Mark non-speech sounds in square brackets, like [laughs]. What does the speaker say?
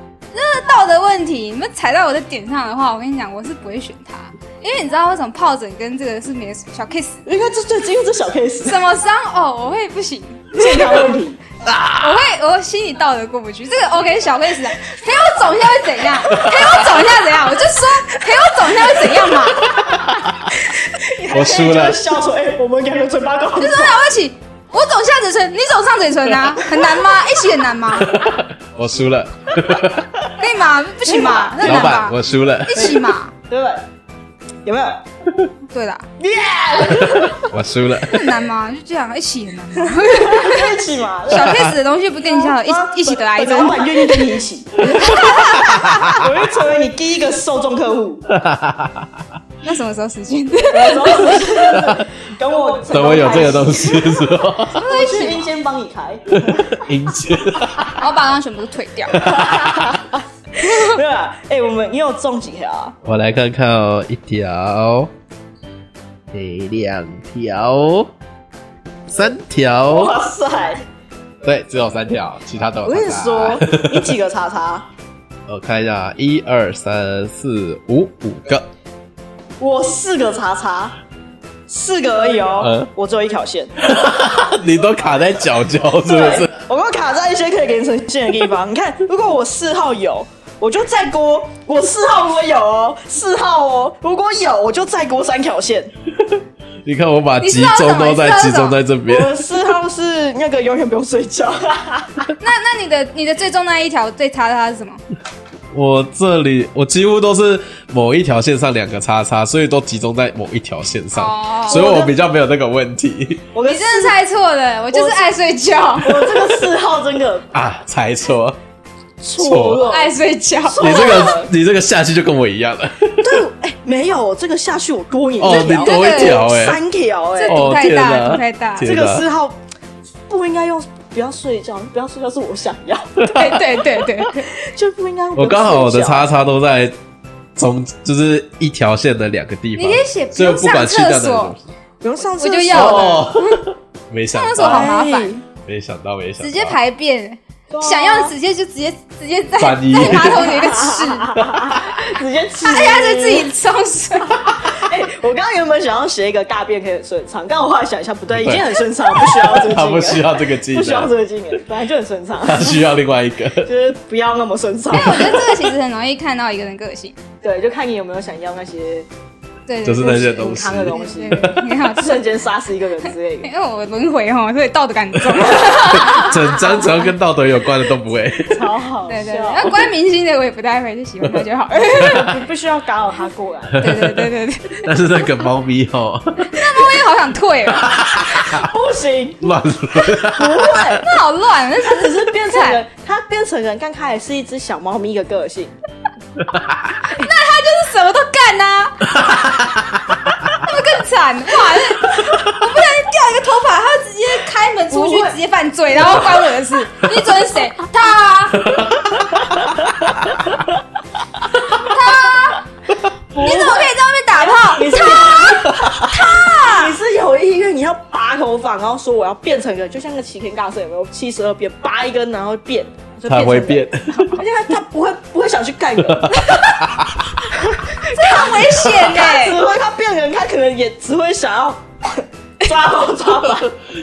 那个道德问题，你们踩到我的点上的话，我跟你讲，我是不会选他，因为你知道为什么疱疹跟这个是没小 case，因为这最因为这小 case 什么伤哦，我会不行，健康问题，我会我心里道德过不去，这个 OK 小 case，啊陪我走一下会怎样？陪我走一下怎样？我就说陪我走一下会怎样嘛？ [laughs] 我输了就。笑说：“哎，我们两个嘴巴都很就是我们一起，我走下嘴唇，你走上嘴唇啊，很难吗？一起很难吗？我输了，可以吗？不行吧？那很老难板，吧？我输了，一起嘛？对不对？有没有？对啦，我输了。那很难吗？就这样，一起很难啊吗？一起 [laughs] 嘛。”啊小 case 的东西不跟你 [laughs] 笑，哦一一起得癌症老。板愿意跟你一 [laughs] 起，我会成为你第一个受众客户。那什么时候实 [laughs] 现？等我等我有这个东西的时候，我去阴间帮你 [laughs] 开。迎接。我把刚全部都退 [laughs] 掉。对啊，哎、我们你有中几条啊？我来看看哦，一条，诶，两条，三条，哇塞！对，只有三条，其他都有我跟你叉叉说，你几个叉叉？我看一下啊，一二三四五五个，我四个叉叉，四个而已哦。嗯我只有一条线， [laughs] 你都卡在角角是不是？我们卡在一些可以连成线的地方。你看，如果我四号有。我就再锅，我四号如果有哦，四号哦，如果有我就再锅三条线。你看我把你集知道什中么都在你知道集什中么在这边，我四号是那个永远不用睡觉， [laughs] 那那你的你的最终那一条最差的它是什么？我这里我几乎都是某一条线上两个叉叉，所以都集中在某一条线上，哦所以我比较没有那个问题 [laughs] 我跟你真的猜错了，我就是爱睡觉，我这个嗜好真的啊。猜错，错了， [laughs] 爱睡觉。你这个你这个下去就跟我一样了。对，哎，没有这个下去我多赢哦，一你条，多一条哎、三条哎这，哦赌太天大，哪赌太大。天这个嗜好不应该用。不要睡觉，不要睡觉是我想要， [laughs] 对对对对，就不应该用不我要睡觉。刚好我的叉叉都在中，就是一条线的两个地你可，方以写不所以用我不上管去掉厕哪里所都，不用上厕我所就要了，哦， [laughs] 没想上厕所好到，麻哎烦，没想到，没想到，直接排便，对啊想要直接就直接直接 [laughs] 在 [laughs] 转移在马桶里面吃，直接 [laughs] 吃。而且他哎是自己冲水，哎，我刚刚原本想要写一个大便可以很顺畅，但我后来想一下，不对，已不对经很顺畅了，不需要这个技 [laughs] 他能，不需要这个技不需要能这，个技能，本来就很顺畅，他 [laughs] 需要另外一个。就是不要那么顺畅。我觉得这个其实很容易看到一个人个性，对，就看你有没有想要那些对，就是那些隐东西藏的东西对，对对你好，瞬间杀死一个人之 [laughs] 类的因。为我轮回哈，所以道德感很重。 [laughs] 整张只要跟道德有关的都不会。 [laughs] 超好对对对，笑 [laughs] 那，关于明星的我也不太会，就喜欢他就好。哎 [laughs] 你不需要打扰他过 [laughs] 来。对对对对对，但是那个猫咪哦，我也好想退哦，不 [laughs] 行， [laughs] 乱伦，不会，那好乱，那他只是变成人，他变成人，但他还是一只小猫咪的个性。就是什么都干呐、那不更惨哇！这我不小心掉一个头发，他就直接开门出去不会，直接犯罪，然后关我的事。 [laughs] 你准谁？他、啊，你你怎么可以在外面打炮？你是你是有意愿，你要拔头发，然后说我要变成人，就像个齐天大圣有没有七十二变，拔一根然后变，就它会变变成人，而且他他不会不会想去 [laughs] 干人，这很危险欸呢、他只会他变人，他可能也只会想要抓包抓把，